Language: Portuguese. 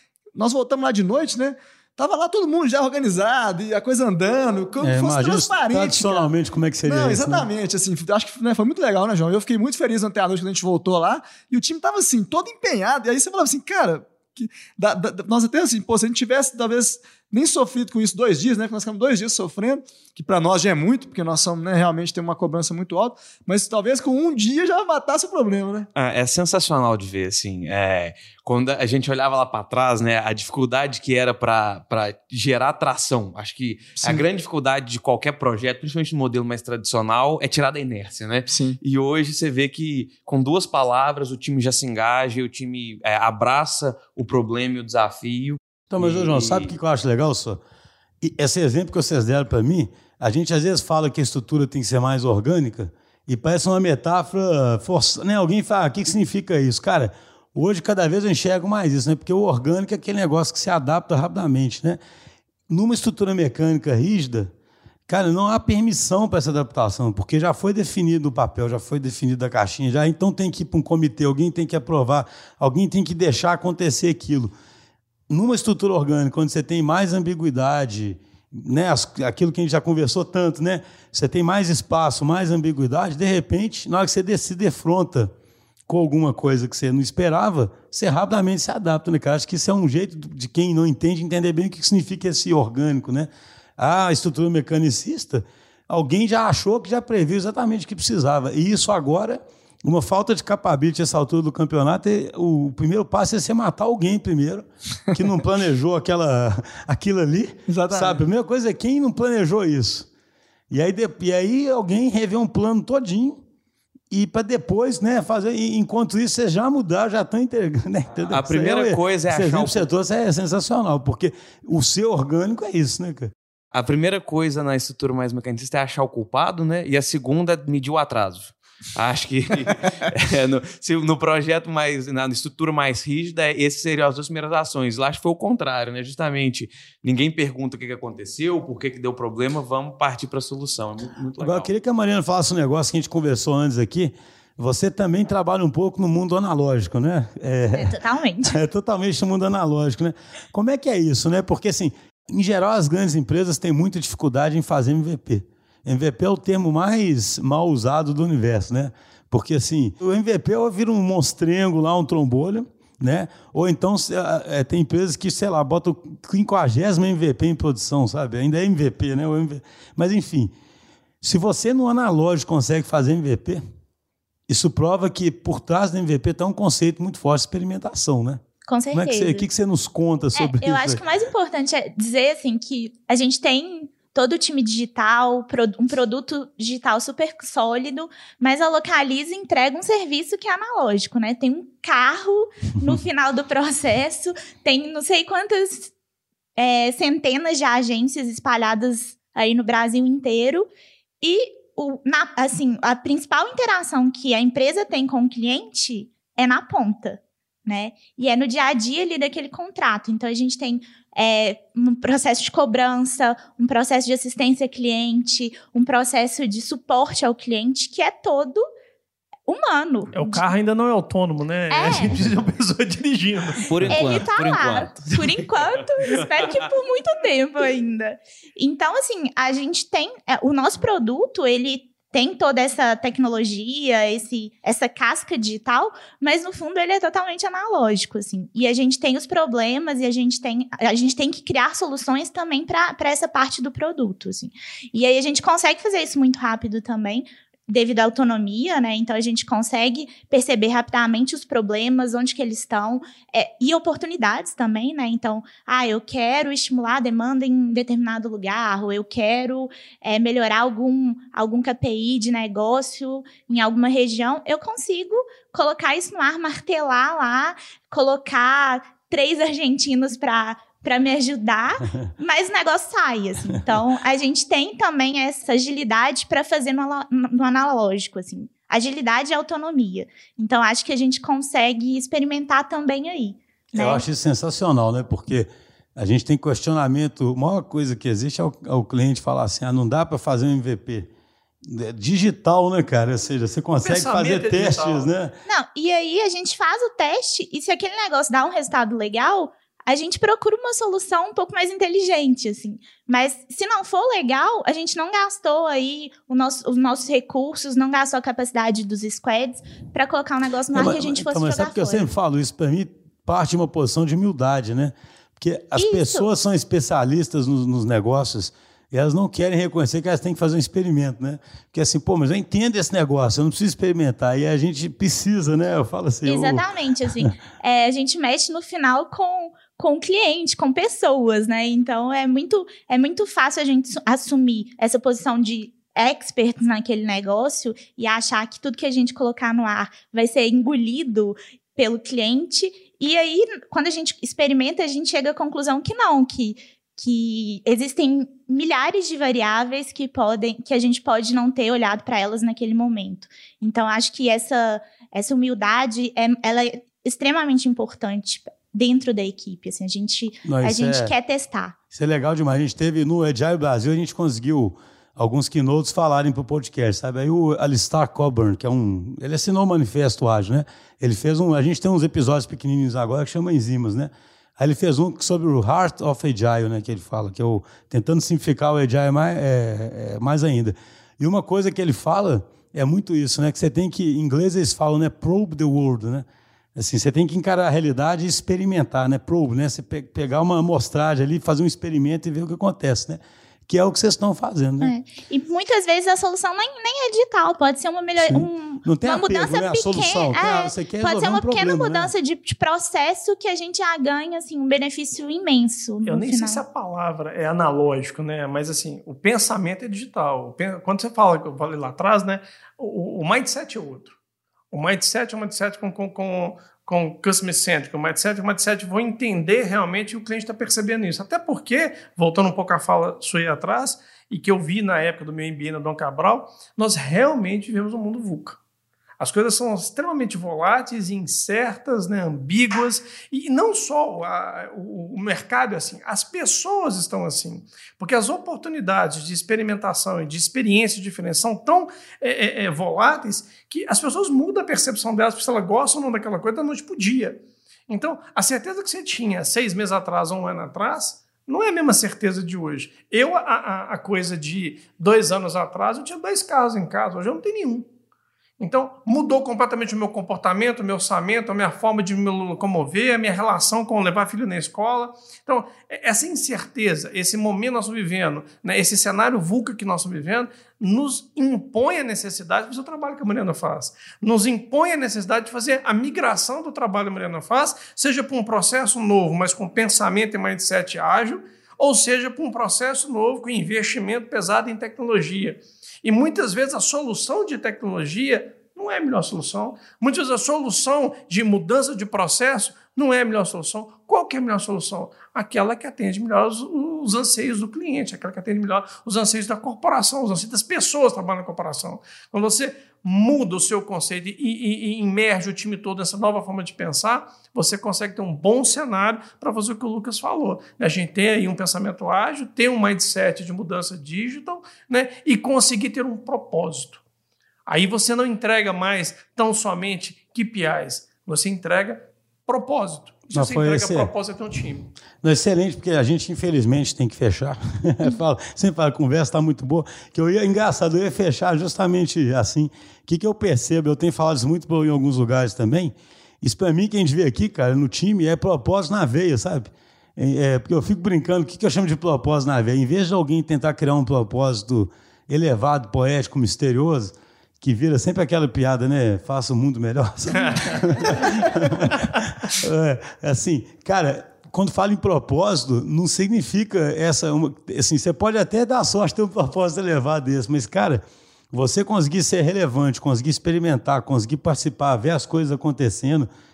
Nós voltamos lá de noite, né? Tava lá todo mundo já organizado e a coisa andando, como É, fosse transparente. cara. tradicionalmente como é que seria Não, isso. né? exatamente, assim, acho que né, foi muito legal, né, João? Eu fiquei muito feliz ontem à noite quando a gente voltou lá, e o time tava assim, todo empenhado, e aí você falava assim, cara, que, da- da- nós até assim, pô, se a gente tivesse talvez nem sofrido com isso dois dias, né, porque nós ficamos dois dias sofrendo, que para nós já é muito, porque nós somos, né, realmente tem uma cobrança muito alta, mas talvez com um dia já matasse o problema, né? Ah, é sensacional de ver, assim. É, quando a gente olhava lá para trás, né, a dificuldade que era para gerar tração. Acho que a Sim. grande dificuldade de qualquer projeto, principalmente no modelo mais tradicional, é tirar da inércia, né? Sim. E hoje você vê que com duas palavras o time já se engaja, o time é, abraça o problema e o desafio. Então, mas, ô, João, E- sabe o que eu acho legal, só? E esse exemplo que vocês deram para mim, a gente às vezes fala que a estrutura tem que ser mais orgânica e parece uma metáfora forçada. Né? Alguém fala, ah, o que, que significa isso? Cara, hoje cada vez eu enxergo mais isso, né? Porque o orgânico é aquele negócio que se adapta rapidamente, né? Numa estrutura mecânica rígida, cara, não há permissão para essa adaptação, porque já foi definido o papel, já foi definido a caixinha, já então tem que ir para um comitê, alguém tem que aprovar, alguém tem que deixar acontecer aquilo numa estrutura orgânica, onde você tem mais ambiguidade, né, aquilo que a gente já conversou tanto, né, você tem mais espaço, mais ambiguidade, de repente, na hora que você se defronta com alguma coisa que você não esperava, você rapidamente se adapta, né, cara? Acho que isso é um jeito de quem não entende entender bem o que significa esse orgânico, né? A estrutura mecanicista, alguém já achou que já previu exatamente o que precisava. E isso agora, uma falta de capability nessa altura do campeonato, é- o primeiro passo é você matar alguém primeiro, que não planejou aquela, aquilo ali. Exatamente. Sabe? A primeira coisa é quem não planejou isso. E aí, e aí alguém revê um plano todinho e para depois, né, fazer. enquanto isso, vocês já mudaram, já estão entregando. Né? A primeira aí coisa é esse achar o- você trouxe é sensacional, porque o ser orgânico é isso, né, cara? A primeira coisa na estrutura mais mecanicista é achar o culpado, né? E a segunda é medir o atraso. Acho que é, no, se no projeto mais, na estrutura mais rígida, é- essas seriam as duas primeiras ações. Lá acho que foi o contrário, né? Justamente, ninguém pergunta o que, que aconteceu, por que, que deu problema, vamos partir para a solução. É muito, muito legal. Agora, eu queria que a Mariana falasse um negócio que a gente conversou antes aqui. Você também trabalha um pouco no mundo analógico, né? É, É, totalmente. É totalmente no mundo analógico, né? Como é que é isso, né? Porque, assim, em geral, as grandes empresas têm muita dificuldade em fazer MVP. MVP é o termo mais mal usado do universo, né? Porque, assim, o MVP ou vira um monstrengo lá, um trombolho, né? Ou então ah, é, tem empresas que, sei lá, botam o 50 MVP em produção, sabe? Ainda é MVP, né? MVP. Mas, enfim, se você no analógico consegue fazer MVP, isso prova que por trás do MVP está um conceito muito forte de experimentação, né? Com Como é que certeza. você, o que, que você nos conta sobre É, eu isso? acho aí? que o mais importante é dizer assim que a gente tem todo o time digital, um produto digital super sólido, mas a Localiza entrega um serviço que é analógico, né? Tem um carro no final do processo, tem não sei quantas é, centenas de agências espalhadas aí no Brasil inteiro e o, na- assim, a principal interação que a empresa tem com o cliente é na ponta, né? E é no dia a dia ali daquele contrato. Então a gente tem é, um processo de cobrança, um processo de assistência ao cliente, um processo de suporte ao cliente que é todo humano. É, o carro ainda não é autônomo, né? É. A gente precisa de uma pessoa dirigindo. Por enquanto, Ele tá por lá. enquanto. Por enquanto, espero que por muito tempo ainda. Então, assim, a gente tem. é, o nosso produto, ele tem toda essa tecnologia, esse, essa casca digital, mas no fundo ele é totalmente analógico, assim. E a gente tem os problemas e a gente tem, a gente tem que criar soluções também para essa parte do produto, assim. E aí a gente consegue fazer isso muito rápido também, devido à autonomia, né? Então a gente consegue perceber rapidamente os problemas, onde que eles estão, é, e oportunidades também, né? Então, ah, eu quero estimular a demanda em determinado lugar, ou eu quero é, melhorar algum, algum KPI de negócio em alguma região, eu consigo colocar isso no ar, martelar lá, colocar três argentinos para para me ajudar, mas o negócio sai, assim. Então, a gente tem também essa agilidade para fazer no, no analógico, assim. Agilidade e autonomia. Então, acho que a gente consegue experimentar também aí. Né? Eu acho isso sensacional, né? Porque a gente tem questionamento, a maior coisa que existe é o, é o cliente falar assim, ah, não dá para fazer um MVP é digital, né, cara? Ou seja, você consegue fazer é testes, né? Não, e aí a gente faz o teste e se aquele negócio dá um resultado legal, a gente procura uma solução um pouco mais inteligente, assim. Mas se não for legal, a gente não gastou aí nosso, os nossos recursos, não gastou a capacidade dos squads para colocar um negócio no ar que a gente fosse então, mas jogar sabe que eu sempre falo isso para mim parte de uma posição de humildade, né? Porque as isso. pessoas são especialistas nos, nos negócios e elas não querem reconhecer que elas têm que fazer um experimento, né? Porque assim, pô, mas eu entendo esse negócio, eu não preciso experimentar. E a gente precisa, né? Eu falo assim. Exatamente, eu... assim. É, a gente mexe no final com com cliente, com pessoas, né? Então é muito é muito fácil a gente assumir essa posição de experts naquele negócio e achar que tudo que a gente colocar no ar vai ser engolido pelo cliente. E aí, quando a gente experimenta, a gente chega à conclusão que não, que, que existem milhares de variáveis que podem que a gente pode não ter olhado para elas naquele momento. Então, acho que essa, essa humildade é, ela é extremamente importante dentro da equipe. Assim, a gente, Não, a gente é, quer testar. Isso é legal demais. A gente teve no Agile Brasil, a gente conseguiu alguns keynotes falarem para o podcast, sabe? Aí o Alistair Coburn, que é um... Ele assinou o Manifesto Ágil, né? Ele fez um... A gente tem uns episódios pequenininhos agora que chama Enzimas, né? Aí ele fez um sobre o Heart of Agile, né? Que ele fala, que é o... Tentando simplificar o Agile mais, é, é, mais ainda. E uma coisa que ele fala é muito isso, né? Que você tem que... Em inglês eles falam, né? Probe the world, né? Assim, você tem que encarar a realidade e experimentar, né? Probe, né? Você pe pegar uma amostragem ali, fazer um experimento e ver o que acontece, né? que é o que vocês estão fazendo. Né? É. E muitas vezes a solução nem, nem é digital, pode ser uma melhor, um, Não tem uma apego, mudança né? pequena. Solução, é, você quer pode ser uma um pequena problema, mudança né? de, de, processo que a gente já ganha assim, um benefício imenso. Eu nem final. sei se a palavra é analógico, né? Mas assim, o pensamento é digital. Quando você fala, que eu falei lá atrás, né? O, o mindset é outro. O mindset é um mindset com, com, com com Customer Centric, o Mindset, o Mindset vão entender realmente o cliente está percebendo isso. Até porque, voltando um pouco à fala sua aí atrás, e que eu vi na época do meu MBA na Dom Cabral, nós realmente vivemos um mundo VUCA. As coisas são extremamente voláteis, incertas, né, ambíguas, e não só a, o, o, mercado é assim, as pessoas estão assim, porque as oportunidades de experimentação e de experiência diferentes são tão é, é, é voláteis que as pessoas mudam a percepção delas, se elas gostam ou não daquela coisa da noite para dia. Então, a certeza que você tinha seis meses atrás ou um ano atrás, não é a mesma certeza de hoje. Eu, a, a coisa de dois anos atrás, eu tinha dois carros em casa, hoje eu não tenho nenhum. Então, mudou completamente o meu comportamento, o meu orçamento, a minha forma de me locomover, a minha relação com levar filho na escola. Então, essa incerteza, esse momento que nós estamos vivendo, né, esse cenário VUCA que nós estamos vivendo, nos impõe a necessidade de fazer o trabalho que a Mariana faz. Nos impõe a necessidade de fazer a migração do trabalho que a Mariana faz, seja para um processo novo, mas com pensamento e mindset ágil, ou seja, para um processo novo com investimento pesado em tecnologia. E muitas vezes a solução de tecnologia não é a melhor solução. Muitas vezes a solução de mudança de processo não é a melhor solução. Qual é a melhor solução? Aquela que atende melhor os, os anseios do cliente, aquela que atende melhor os anseios da corporação, os anseios das pessoas que trabalham na corporação. Quando você muda o seu conceito e, e, e o time todo nessa nova forma de pensar, você consegue ter um bom cenário para fazer o que o Lucas falou. A gente tem aí um pensamento ágil, tem um mindset de mudança digital né, e conseguir ter um propósito. Aí você não entrega mais tão somente KPIs, você entrega propósito. Você foi entrega esse- propósito, é um time. Não, excelente, porque a gente, infelizmente, tem que fechar. Sempre falo, a conversa está muito boa. Que eu ia, engraçado, eu ia fechar justamente assim. O que, que eu percebo? Eu tenho falado isso muito em alguns lugares também. Isso para mim, que a gente vê aqui, cara, no time, é propósito na veia, sabe? É, é, porque eu fico brincando, o que, que eu chamo de propósito na veia? Em vez de alguém tentar criar um propósito elevado, poético, misterioso, que vira sempre aquela piada, né? Faça o mundo melhor. sabe? É, assim, cara, quando fala em propósito, não significa essa. Uma, assim, você pode até dar sorte ter um propósito elevado desse, mas, cara, você conseguir ser relevante, conseguir experimentar, conseguir participar, ver as coisas acontecendo,